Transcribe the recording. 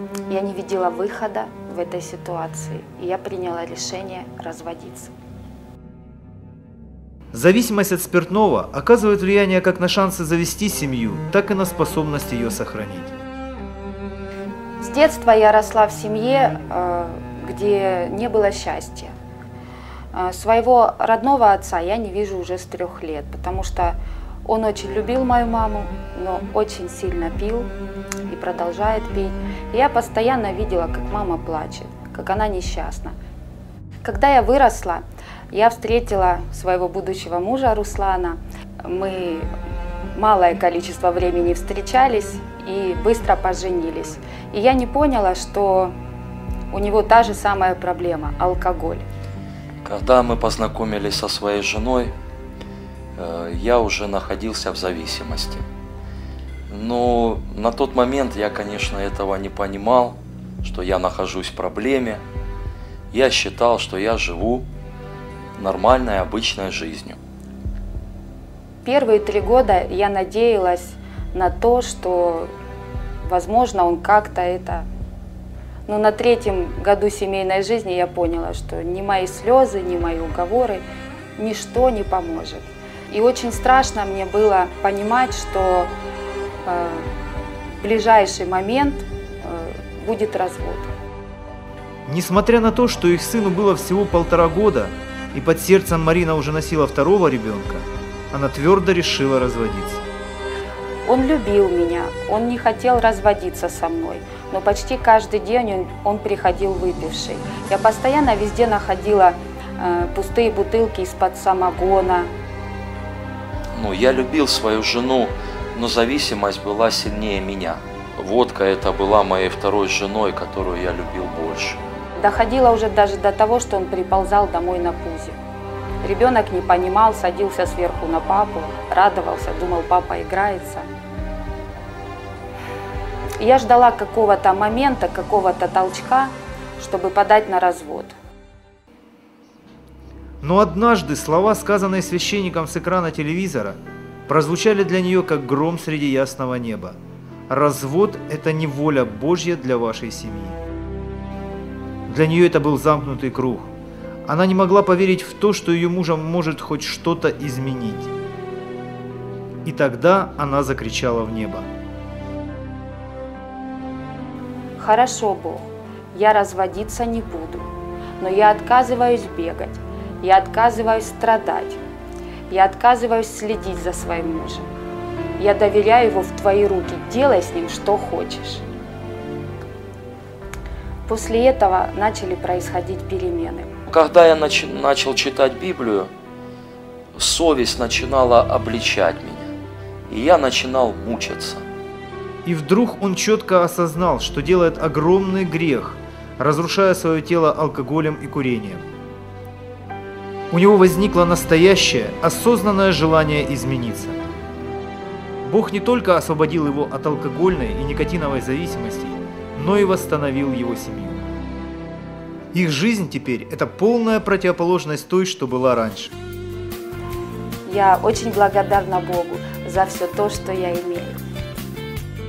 Я не видела выхода в этой ситуации, и я приняла решение разводиться. Зависимость от спиртного оказывает влияние как на шансы завести семью, так и на способность ее сохранить. С детства я росла в семье, э, где не было счастья. Э, своего родного отца я не вижу уже с трех лет, потому что он очень любил мою маму, но очень сильно пил и продолжает пить. Я постоянно видела, как мама плачет, как она несчастна. Когда я выросла, я встретила своего будущего мужа Руслана. Мы малое количество времени встречались и быстро поженились. И я не поняла, что у него та же самая проблема – алкоголь. Когда мы познакомились со своей женой, я уже находился в зависимости. Но на тот момент я, конечно, этого не понимал, что я нахожусь в проблеме. Я считал, что я живу нормальной, обычной жизнью. Первые три года я надеялась на то, что, возможно, он как-то это... Но на третьем году семейной жизни я поняла, что ни мои слезы, ни мои уговоры, ничто не поможет. И очень страшно мне было понимать, что э, в ближайший момент э, будет развод. Несмотря на то, что их сыну было всего полтора года, и под сердцем Марина уже носила второго ребенка, она твердо решила разводиться. Он любил меня, он не хотел разводиться со мной, но почти каждый день он, он приходил выпивший. Я постоянно везде находила э, пустые бутылки из-под самогона, ну, я любил свою жену, но зависимость была сильнее меня. Водка это была моей второй женой, которую я любил больше. Доходило уже даже до того, что он приползал домой на пузе. Ребенок не понимал, садился сверху на папу, радовался, думал, папа играется. Я ждала какого-то момента, какого-то толчка, чтобы подать на развод. Но однажды слова, сказанные священником с экрана телевизора, прозвучали для нее как гром среди ясного неба. Развод – это не воля Божья для вашей семьи. Для нее это был замкнутый круг. Она не могла поверить в то, что ее мужа может хоть что-то изменить. И тогда она закричала в небо. «Хорошо, Бог, я разводиться не буду, но я отказываюсь бегать, я отказываюсь страдать. Я отказываюсь следить за своим мужем. Я доверяю его в твои руки. Делай с ним что хочешь. После этого начали происходить перемены. Когда я нач начал читать Библию, совесть начинала обличать меня. И я начинал мучиться. И вдруг он четко осознал, что делает огромный грех, разрушая свое тело алкоголем и курением. У него возникло настоящее, осознанное желание измениться. Бог не только освободил его от алкогольной и никотиновой зависимости, но и восстановил его семью. Их жизнь теперь – это полная противоположность той, что была раньше. Я очень благодарна Богу за все то, что я имею.